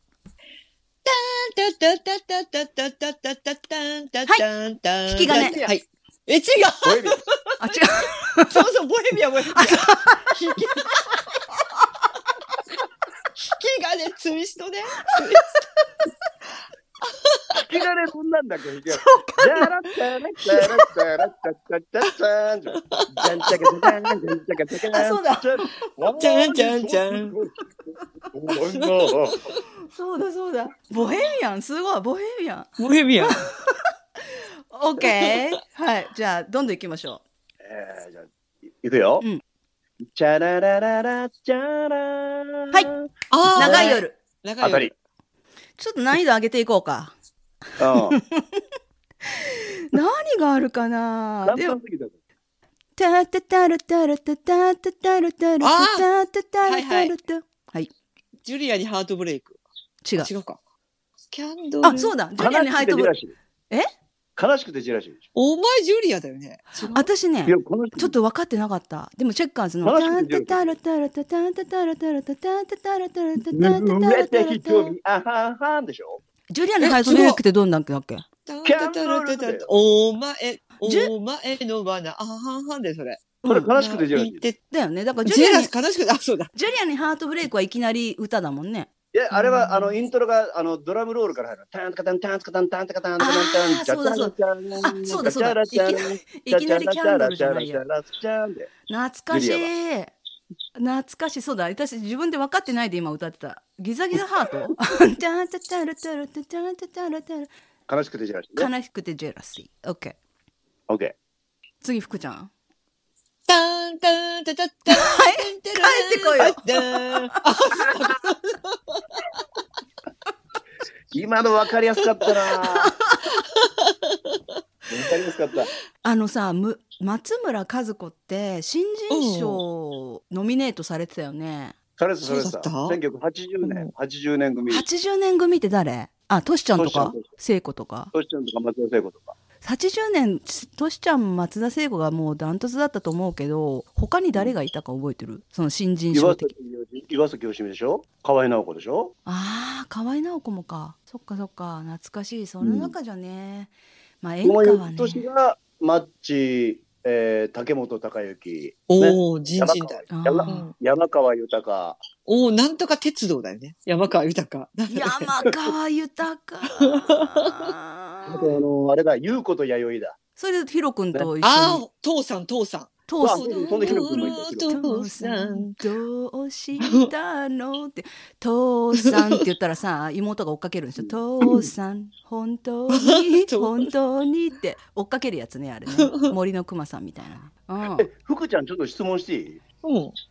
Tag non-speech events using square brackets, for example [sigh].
はい、引き金。はい。え、違う [laughs] あ、違う。そうそう、ボヘミア、ボヘア。引き、引き金、ツイストね。ツイスト。き金そんなんだっけ。じゃらったらったらったらったったったんじゃん。ちゃかじゃんじゃんちゃかじゃん。あそうだじゃんじゃんじゃんそうだそうだボヘミアンすごいボヘミアンボヘミアン。オッケーはいじゃあどんどん行きましょえーじゃあいいくようん。チャララララチャラはいあう長い。夜長い夜。あたり。ちょっと難易度上げていこうかうん。何があるかな？簡でも。タタタルタルタタタタルタルタタタタルタルタはいジュリアにハートブレイク。違う違うか。キャンドル。あそうだジュリアにハイトブ悲しくてジェラシーえ悲しくてジェラシーでしお前ジュリアだよね。私ねょ。いや、この人ちょっと分かってなかったでもチェッカーズのマジでタタタルタルタタタタルタルタタタタルタルタタタタタルタ瞳、あははんでしょジュリアにハイトブレイクってどんなんだっけキャンドルだよお前、ジお前の罠、あはんはんで、それ。これ悲しくてジェラシー。泣いてだよねだからジュジェリアにラス悲しくて、あ、そうだ。ジュリアにハートブレイクはいきなり歌だもんねいいや、あれは、あの、イントロが、あの、ドラムロールから入る。タンタカタン、タンタカタン、タンタカタン、タン。タカタン、あーそうだそうだ。あそうだそうだ。いきなりいきなりキャンドルじゃないや懐かしい懐かしいそうだ私自分で分かってないで今歌ってたギザギザハート悲しくてじゃな悲しくてジェラシー OK オッケ次福ちゃんタンタンタタッタン。はい。帰ってこい。よ。今の分かりやすかったな。[laughs] 分かりやすかった。あのさむ松村和子って新人賞ノミネートされてたよね。されてた、されてた。そうだった？1980うん。年、80年組。80年組って誰？あトシちゃんとか。聖子とか？トシちゃんとか松田聖子とか。80年トシちゃん松田聖子がもうダントツだったと思うけど他に誰がいたか覚えてる？その新人賞岩的崎岩崎よしみでしょ？河合直子でしょ？ああ河合直子もか。そっかそっか。懐かしい。その中じゃね、まあ演歌はね。翌年がマッチ、えー、竹本孝之、ね、おお、人参だ。山山川豊、おお、なんとか鉄道だよね。山川豊。山川豊 [laughs] あとあのあれだ、優子と弥生だ。それでヒロ君と一緒に。ああ、父さん、父さん。あ父さん。父さんどうしたのって。父さんって言ったらさ妹が追っかけるんですよ。父さん本当に [laughs] 父本当にって追っかけるやつねあれね。[laughs] 森の熊さんみたいな。福ちゃんちょっと質問していい？うん。